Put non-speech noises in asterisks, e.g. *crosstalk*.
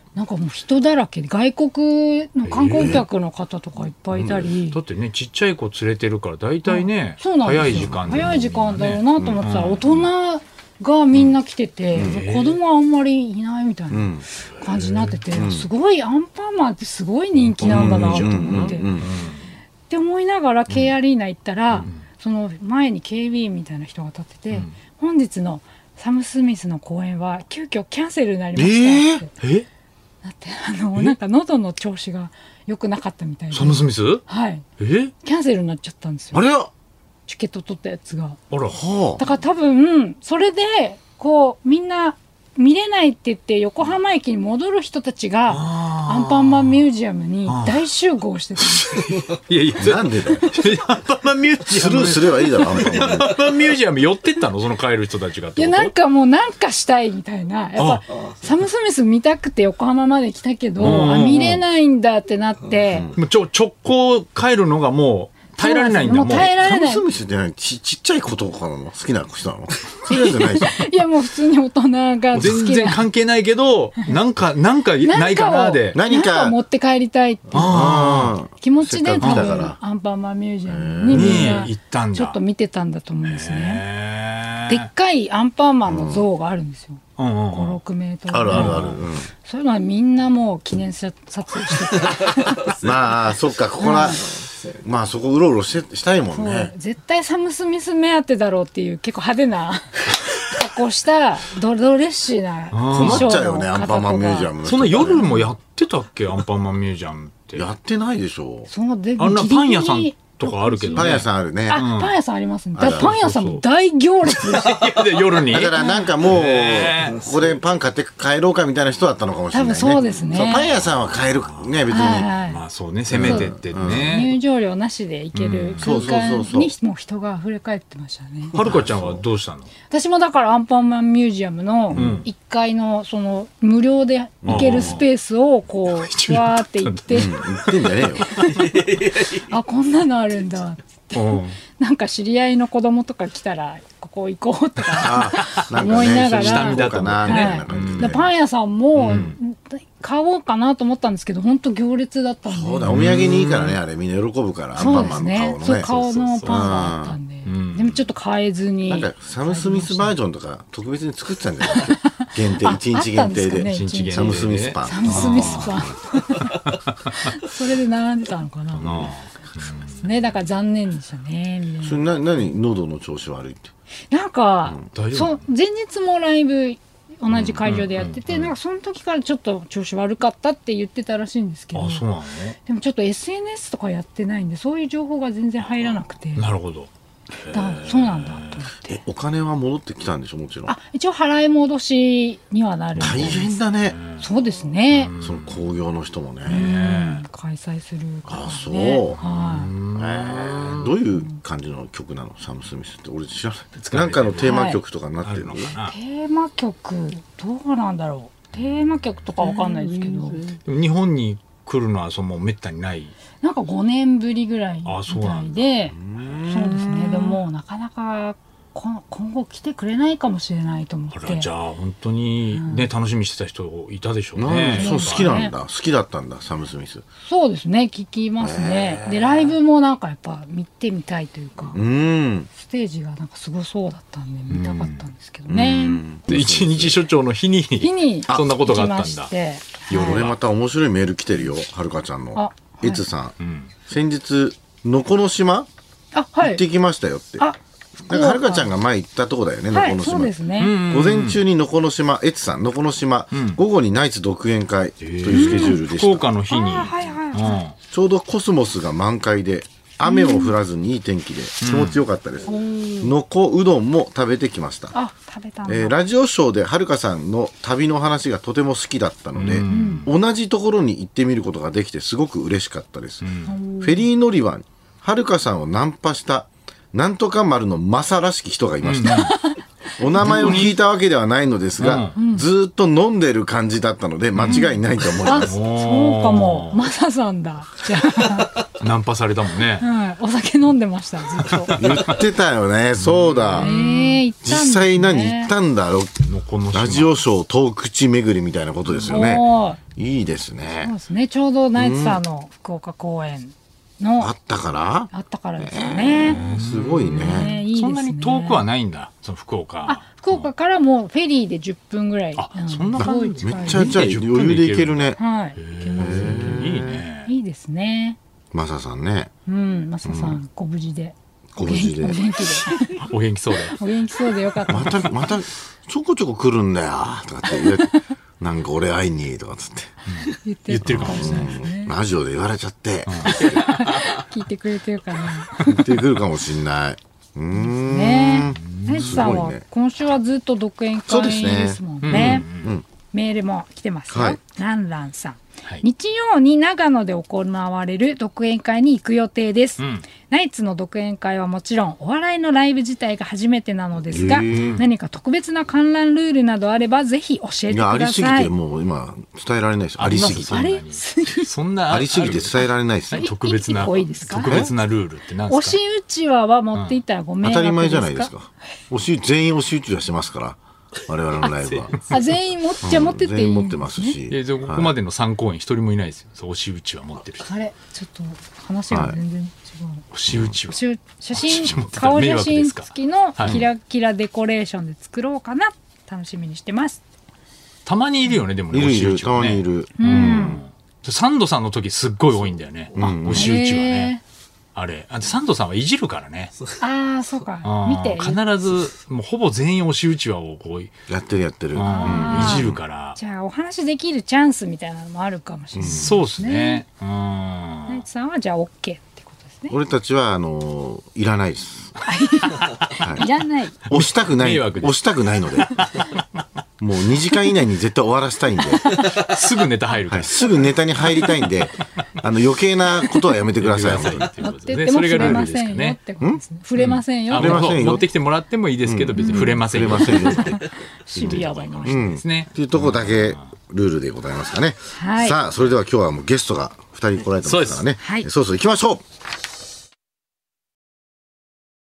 なんかもう人だらけで外国の観光客の方とかいっぱいいたり、だってねちっちゃい子連れてるから大体ねそうなんですよ早い時間早い時間だよねなと思ってたら大人がみんな来てて、で子供はあんまりいないみたいな感じになってて、すごいアンパンマンってすごい人気なんだなと思って。って思いながら K アリーナ行ったら、その前に警備員みたいな人が立ってて、本日のサム・スミスの公演は急遽キャンセルになりましたって、えだってあのなんか喉の調子が良くなかったみたいでサム・スミスはいえキャンセルになっちゃったんですあよれはチケット取ったやつがあらあだから多分それでこうみんな見れないって言って横浜駅に戻る人たちがアンパンマンミュージアムに大集合して *laughs* たんですよいやいやなんでだよ *laughs* アンパンマンミュージスアルームすればいいだろあんたもアンパンマンミュージアム寄ってったのその帰る人たちがっていやことなんかもうなんかしたいみたいなやっぱサム・スミス見たくて横浜まで来たけどんうんうんあ見れないんだってなってもうちょ直行帰るのがもう耐えられないんだももうう耐えらサれム・ないスミスって何ちちっちゃい子とかなの好きな人なのそういうやつじゃな *laughs* いじゃんいやもう普通に大人が好全き然な関係ないけどなんかなんかなんないかなをで何かなん持って帰りたいっていうああ気持ちでせ多っかく来たか分らアンパンマンミュージアムにみんねな行ったんだちょっと見てたんだと思うんですね。へーでっかいアンパンマンの像があるんですよ。うんうんうん5、6メートル。あるあるある、うんそういうのはみんなもう記念撮撮影しててまあそっかここら、まあそこうろうろしてしたいもんそう *laughs* ね絶対サム・スミス目当てだろうっていう結構派手 *laughs* な格好したドドレッシーな困衣っ装ちゃうよのね方アンパンマンミュージアム。ムの人そんな夜もやってたっけアンパンマンミュージアムってやってないでしょそうであんなギリギリパン屋さんとかあるけどねパン屋さんあるねあ、パン屋さんありますね。だからあパン屋さんも大行列で *laughs* した。で夜にだからなんかもう、へここでパン買って帰ろうかみたいな人だったのかもしれない、ね、多分そうですねそうパン屋さんは買えるね別に、はいはいまあそうね攻めてってね入場料なしで行ける空そうそう間そうにそもう人が溢れ返ってましたね。はるかちゃんはどうしたの私もだからアンパンマンミュージアムの1階のその無料で行けるスペースをこうわ応やーって行って言ってん *laughs* じゃねえよあこんなのあるんだうんなんか知り合いの子供とか来たらここ行こうとか。なんか思いね、ながら下見だとなみたいなは感じい、ででね。パン屋さんも買おうかなと思ったんですけど本当行列だったんでそうだ、お土産にいいからね、あれみんな喜ぶから、アンそパうンでマすンのねそう顔の顔のね。そうそうそうパンがあったんででもちょっと買えずになんかサム・スミスバージョンとか特別に作ってたんじ *laughs* ゃないですか限定あ1日限定あったんでですかね一日限定サム・スミスパンサム・スミスパン *laughs* それで並んでたのかなねだから残念でしたねみんなそれな何喉の調子悪いってなんか、大丈夫そう前日もライブ同じ会場でやってて、なんかその時からちょっと調子悪かったって言ってたらしいんですけどあそうなのでもちょっと SNS とかやってないんでそういう情報が全然入らなくてなるほどだそうなんだと思ってえお金は戻ってきたんでしょもちろんあ一応払い戻しにはなるみたい大です変だねそうですね、その興行の人もうねん、開催するから、ね、あそうはいえーどういう感じの曲なのサム・スミスって俺知らない使なわんれてるかのテーマ曲とかになってるのかななテーマ曲どうなんだろうテーマ曲とかわかんないですけどでも日本に来るのはそのめったにないなんか5年ぶりぐらいみあそうたないんでそうですねでももうなかなかこ今後来てくれないかもしれないと思っあてらじゃあ本当にね、楽しみにしてた人いたでしょうなんねでそう好きなんだ好きだったんだサム・スミスそうですね聞きますねでライブもなんかやっぱ見てみたいというかうんステージがなんかすごそうだったんで見たかったんですけどねで一日所長の日に日にそんなことがあったんだ行きましてこれまた面白いメール来てるよはるかちゃんあのはえいつさん先日のこの島あは行っていきましたよって。あなんかはるかちゃんが前行ったとこだよね、のはこいのそ島。うですね、午前中にのこの島、エツさん、のこの島、午後にナイツ独演会というスケジュールで福した。岡の日に、あはいはいはいうんちょうどコスモスが満開で、雨も降らずにいい天気で気持ちよかったです。のこうどんも食べてきました。あ食べたんだ、えーラジオショーではるかさんの旅の話がとても好きだったので、同じところに行ってみることができてすごく嬉しかったです、フェリー乗り場にはるかさんをナンパしたなんとか丸のマサらしき人がいました、 *laughs* お名前を聞いたわけではないのですが、ずーっと飲んでる感じだったので間違いないと思いまあす、そうかもマサさんだじゃあ、ナンパされたもんねうん、お酒飲んでましたずっと言ってたよねそうだ、えー、行ったんです、ね、実際何言ったんだろうのこの島ラジオショー遠口巡りみたいなことですよねおーいいですねそうですねちょうどナイツさんの福岡公演のあったからあったからですよね、すごいねね。いいですねそんなに遠くはないんだその福岡あ福岡からもうフェリーで10分ぐらいあうそんなすごい感じ近いめっちゃじゃあ余裕でいけるね。はい行けますねいいねいいですねマサさんね。うんマサさん、ご無事でご無事でお元気お元気でお元気そうでお元気そうでよかったまた、また、ちょこちょこ来るんだよ。とかって言う。なんか俺会いに、とかっつって。言って *laughs* 言るってるかもしれないラジオで言われちゃって。聞いてくれてるかな言ってくるかもしんない。うーん。ねえ、ね、さんすごいはね今週はずっと独演そう会ですねですもんね。メールも来てますよ。はいランランさん、はい日曜に長野で行われる独演会に行く予定です。ナイツの独演会はもちろんお笑いのライブ自体が初めてなのですが、へえ何か特別な観覧ルールなどあればぜひ教えていくや、ありだすぎさいて、。もう今、伝えられないです。ありすぎて。あありれますそんなありすぎて伝えられないですえね。特別な一個いいですか特別なルールって何で押しすか打ちはは持っていったらごめ当んたり前じゃないですか。おし、全員おし打ちはしてますから。我々のライブは。あ全員持っちゃ持ってっていい、全員持ってますし。えでここまでの3公演一人もいないですよそう押し打ちは持ってる人あれちょっと話が全然違うな。押し打ちを写写 *laughs* ちょ真っと顔迷写惑真です付かきのはいキラキラデコレーションで作ろうかな、楽しみにしてますたまにいるよねでもねいる押いし打る、ちたはまにねいる。サンドさんの時すっごい多いんだよね押し打ちはねあれあとサンドさんはいじるからねああそうかうん見て必ずもうほぼ全員押し打ちはをこういやってるやってる。じるからじゃあお話できるチャンスみたいなのもあるかもしれない、そうですねうんナイツさんはじゃあ OK ってことですね俺たちはあのーいらないです。いらない押したくない。迷惑です押したくないので。もう2時間以内に絶対終わらせたいんで、はすぐネタ入るからい、すぐネタに入りたいんで、あの余計なことはやめてください。本当にっていう持こっとて *laughs* でっねても触それがルれーまルでせすんかよねってことですね触れませんよあって触れませんよ持ってきてもらってもいいですけど、別に触れません触れよ。ませんよって。っシビアだなですね。ていうとこだけルールでございますかね。はいさあ、それでは今日はもうゲストが2人来られてますからそうでね。すはいそうそう行きましょう